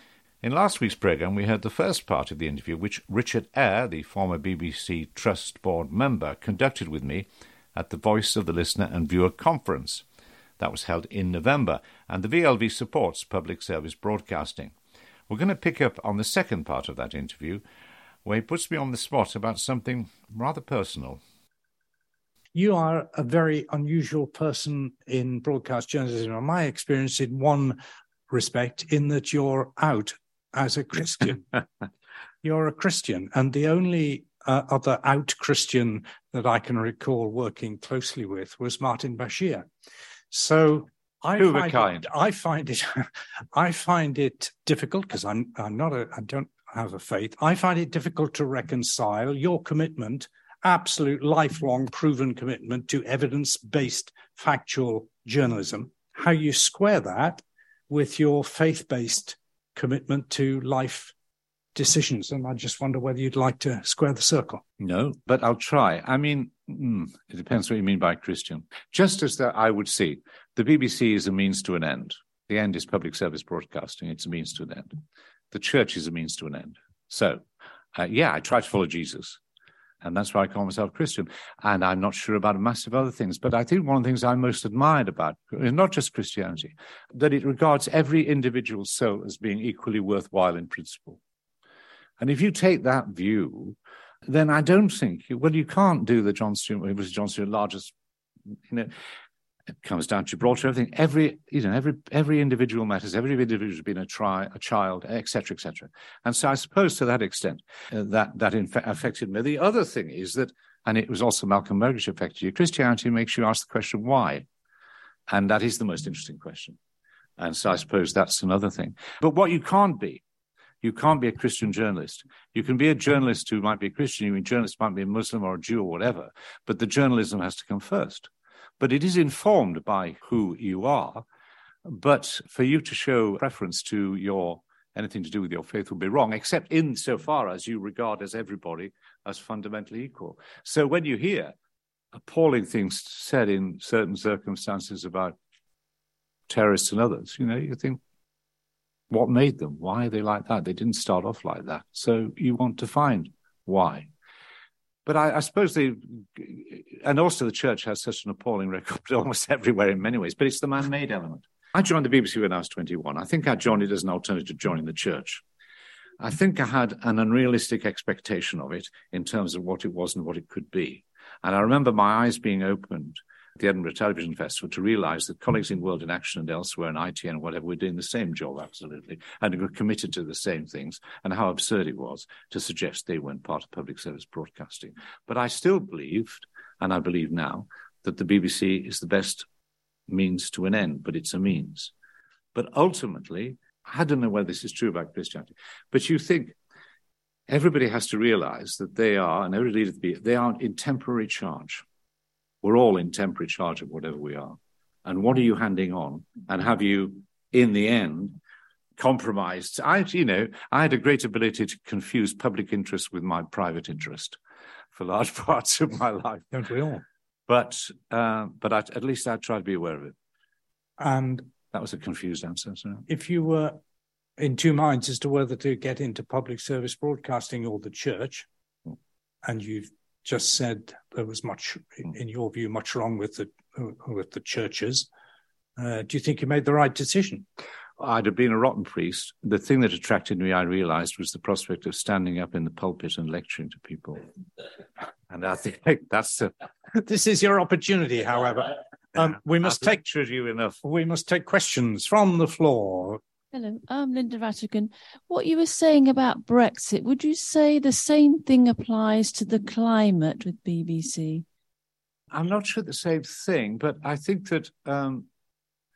In last week's programme, we heard the first part of the interview, which Richard Ayre, the former BBC Trust Board member, conducted with me at the Voice of the Listener and Viewer Conference. That was held in November, and the VLV supports public service broadcasting. We're going to pick up on the second part of that interview, where he puts me on the spot about something rather personal. You are a very unusual person in broadcast journalism, in my experience, in one respect, in that you're out as a Christian. you're a Christian, and the only uh, other out Christian that I can recall working closely with was Martin Bashir. So I Who find kind? It, I find it, I find it difficult because I'm I'm not a I don't have a faith. I find it difficult to reconcile your commitment, absolute lifelong proven commitment to evidence-based factual journalism, how you square that with your faith-based commitment to life decisions. And I just wonder whether you'd like to square the circle. No, but I'll try. I mean, mm, it depends what you mean by Christian. Just as that, I would see the BBC is a means to an end. The end is public service broadcasting. It's a means to an end. The church is a means to an end. So, uh, yeah, I try to follow Jesus. And that's why I call myself Christian. And I'm not sure about a massive other things. But I think one of the things I'm most admired about is not just Christianity, that it regards every individual soul as being equally worthwhile in principle. And if you take that view, then I don't think, well, you can't do the John Stuart, it was John Stuart largest, you know, it comes down to Gibraltar, everything, every, you know, every, every individual matters, every individual has been a, tri, a child, etc., etc. And so I suppose to that extent, uh, that, that in fact affected me. The other thing is that, and it was also Malcolm Muggeridge affected you, Christianity makes you ask the question, why? And that is the most interesting question. And so I suppose that's another thing. But what you can't be you can't be a Christian journalist. You can be a journalist who might be a Christian. You mean journalist might be a Muslim or a Jew or whatever, but the journalism has to come first. But it is informed by who you are. But for you to show preference to your anything to do with your faith would be wrong, except insofar as you regard as everybody as fundamentally equal. So when you hear appalling things said in certain circumstances about terrorists and others, you know, you think, what made them? Why are they like that? They didn't start off like that. So you want to find why. But I, I suppose they, and also the church has such an appalling record almost everywhere in many ways, but it's the man made element. I joined the BBC when I was 21. I think I joined it as an alternative to joining the church. I think I had an unrealistic expectation of it in terms of what it was and what it could be. And I remember my eyes being opened the Edinburgh Television Festival to realize that colleagues in World in Action and elsewhere in ITN and whatever were doing the same job, absolutely, and were committed to the same things, and how absurd it was to suggest they weren't part of public service broadcasting. But I still believed, and I believe now, that the BBC is the best means to an end, but it's a means. But ultimately, I don't know whether this is true about Christianity, but you think everybody has to realize that they are, and every leader, they are in temporary charge. We're all in temporary charge of whatever we are. And what are you handing on? And have you, in the end, compromised? I, you know, I had a great ability to confuse public interest with my private interest for large parts of my life. Don't we all? But, uh, but I, at least I tried to be aware of it. And that was a confused answer. So. If you were in two minds as to whether to get into public service broadcasting or the church, hmm. and you've just said there was much, in your view, much wrong with the with the churches. Uh, do you think you made the right decision? I'd have been a rotten priest. The thing that attracted me, I realized, was the prospect of standing up in the pulpit and lecturing to people. And I think that's the. this is your opportunity, however. Um, we must I've take you enough. we must take questions from the floor. Hello, I'm Linda Vatican. What you were saying about Brexit, would you say the same thing applies to the climate with BBC? I'm not sure the same thing, but I think that, um,